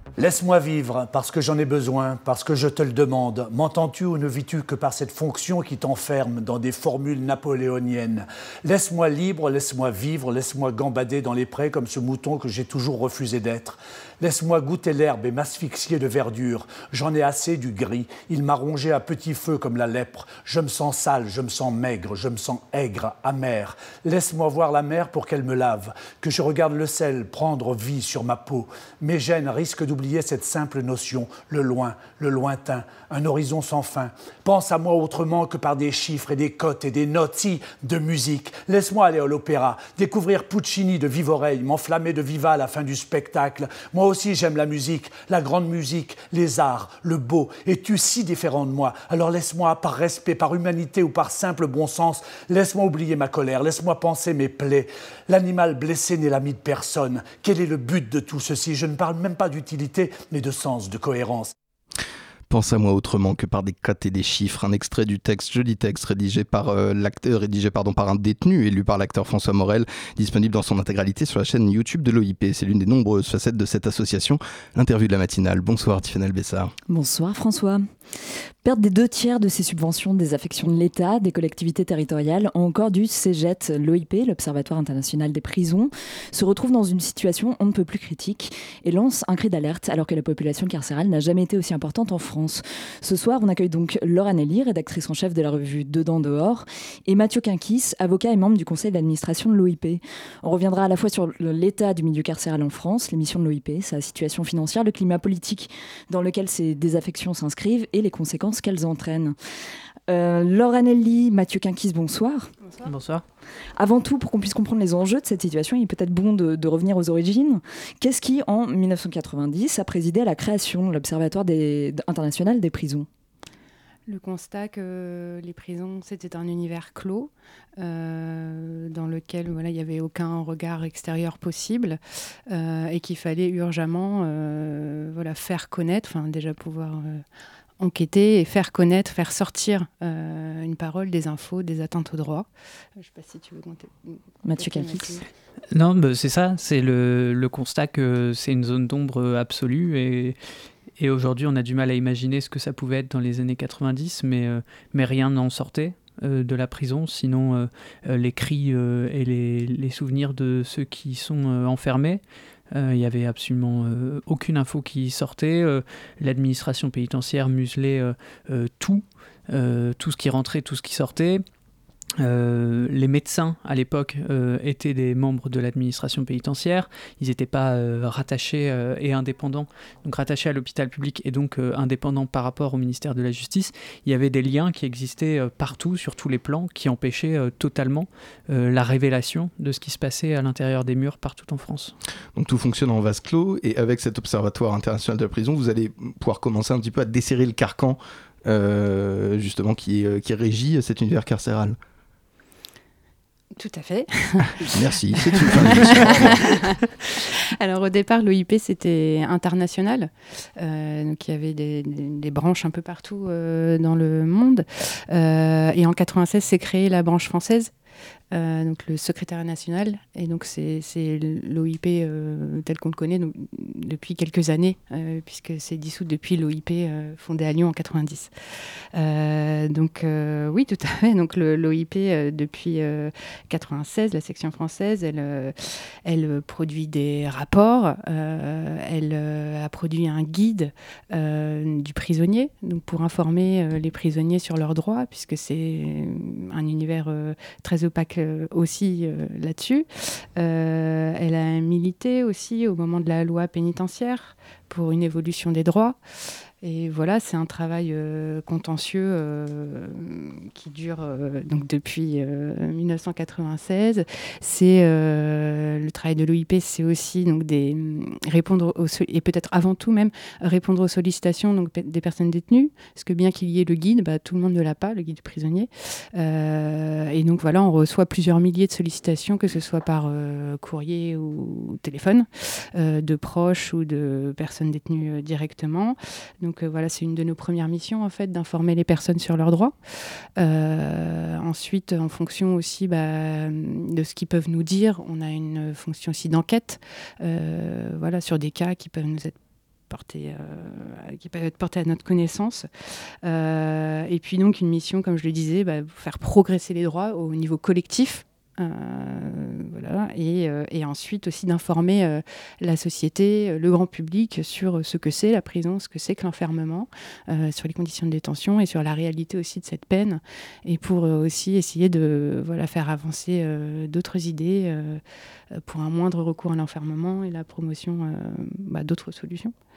Laisse-moi vivre parce que j'en ai besoin, parce que je te le demande. M'entends-tu ou ne vis-tu que par cette fonction qui t'enferme dans des formules napoléoniennes? Laisse-moi libre, laisse-moi vivre, laisse-moi gambader dans les prés comme ce mouton que j'ai toujours refusé d'être. Laisse-moi goûter l'herbe et m'asphyxier de verdure. J'en ai assez du gris. Il m'a rongé à petit feu comme la lèpre. Je me sens sale, je me sens maigre, je me sens aigre, amer. Laisse-moi voir la mer pour qu'elle me lave, que je regarde le sel prendre vie sur ma peau. Mes gènes risquent d'oublier cette simple notion, le loin, le lointain, un horizon sans fin. Pense à moi autrement que par des chiffres et des cotes et des notes, de musique. Laisse-moi aller à l'opéra, découvrir Puccini de vive oreille, m'enflammer de viva à la fin du spectacle. Moi aussi j'aime la musique, la grande musique, les arts, le beau. Es-tu si différent de moi Alors laisse-moi, par respect, par humanité ou par simple bon sens, laisse-moi oublier ma colère, laisse-moi penser mes plaies. L'animal blessé n'est l'ami de personne. Quel est le but de tout ceci? Je ne parle même pas d'utilité, mais de sens, de cohérence. Pense à moi autrement que par des cotes et des chiffres. Un extrait du texte, joli texte, rédigé par euh, l'acteur, rédigé pardon par un détenu, élu par l'acteur François Morel, disponible dans son intégralité sur la chaîne YouTube de l'OIP. C'est l'une des nombreuses facettes de cette association. L'interview de la matinale. Bonsoir Tiffany Bessard. Bonsoir François. Perte des deux tiers de ses subventions des affections de l'État, des collectivités territoriales, ou encore du CEGET, l'OIP, l'Observatoire international des prisons, se retrouve dans une situation on ne peut plus critique et lance un cri d'alerte alors que la population carcérale n'a jamais été aussi importante en France. Ce soir, on accueille donc Laura Nelly, rédactrice en chef de la revue Dedans dehors, et Mathieu Quinquis, avocat et membre du conseil d'administration de l'OIP. On reviendra à la fois sur l'état du milieu carcéral en France, les missions de l'OIP, sa situation financière, le climat politique dans lequel ces désaffections s'inscrivent et les conséquences qu'elles entraînent. Euh, Laure Anelli, Mathieu Quinquis, bonsoir. Bonsoir. Avant tout, pour qu'on puisse comprendre les enjeux de cette situation, il est peut-être bon de, revenir aux origines. Qu'est-ce qui, en 1990, a présidé à la création de l'Observatoire international des prisons? Le constat que les prisons, c'était un univers clos euh, dans lequel voilà, il n'y avait aucun regard extérieur possible euh, et qu'il fallait urgemment euh, voilà, faire connaître, enfin déjà pouvoir enquêter et faire connaître, faire sortir euh, une parole, des infos, des atteintes aux droits. Je ne sais pas si tu veux compter. Mathieu Calix. Non, bah, c'est ça, c'est le, le, constat que c'est une zone d'ombre absolue et, et aujourd'hui on a du mal à imaginer ce que ça pouvait être dans les années 90, mais, euh, mais rien n'en sortait. Euh, de la prison, sinon les cris et les, les, souvenirs de ceux qui sont enfermés. Il n'y avait absolument aucune info qui sortait. L'administration pénitentiaire muselait tout, tout ce qui rentrait, tout ce qui sortait. Euh, les médecins à l'époque euh, étaient des membres de l'administration pénitentiaire, ils n'étaient pas euh, rattachés et indépendants, donc rattachés à l'hôpital public et donc indépendants par rapport au ministère de la Justice. Il y avait des liens qui existaient partout, sur tous les plans, qui empêchaient totalement la révélation de ce qui se passait à l'intérieur des murs partout en France. Donc tout fonctionne en vase clos et avec cet observatoire international de la prison, vous allez pouvoir commencer un petit peu à desserrer le carcan justement qui, qui régit cet univers carcéral. Tout à fait. Merci, c'est Alors au départ, l'OIP, c'était international. Euh, donc il y avait des, branches un peu partout euh, dans le monde. Euh, et en 96, s'est créée la branche française euh, donc le secrétaire national. Et donc, c'est l'OIP euh, tel qu'on le connaît depuis quelques années, euh, puisque c'est dissous depuis l'OIP fondé à Lyon en 90. donc, oui, tout à fait. Donc, l'OIP, depuis 96, la section française, elle, elle produit des rapports. elle a produit un guide du prisonnier, donc pour informer les prisonniers sur leurs droits, puisque c'est un univers très opaque euh, aussi euh, là-dessus. Euh, elle a milité aussi au moment de la loi pénitentiaire pour une évolution des droits. Et voilà, c'est un travail euh, contentieux euh, qui dure euh, donc depuis 1996. C'est le travail de l'OIP, c'est aussi donc répondre aux, et peut-être avant tout même répondre aux sollicitations donc des personnes détenues. Parce que bien qu'il y ait le guide, bah, tout le monde ne l'a pas, le guide prisonnier. et donc voilà, on reçoit plusieurs milliers de sollicitations, que ce soit par courrier ou téléphone, de proches ou de personnes détenues directement. Donc euh, voilà, c'est une de nos premières missions en fait d'informer les personnes sur leurs droits. Euh, ensuite, en fonction aussi bah, de ce qu'ils peuvent nous dire, on a une fonction aussi d'enquête, euh, voilà, sur des cas qui peuvent nous être portés, à notre connaissance. et puis donc une mission, comme je le disais, bah, faire progresser les droits au niveau collectif et, euh, et, ensuite aussi d'informer euh, la société, le grand public sur ce que c'est la prison, ce que c'est que l'enfermement, sur les conditions de détention et sur la réalité aussi de cette peine, et pour aussi essayer de voilà, faire avancer d'autres idées pour un moindre recours à l'enfermement et la promotion bah, d'autres solutions.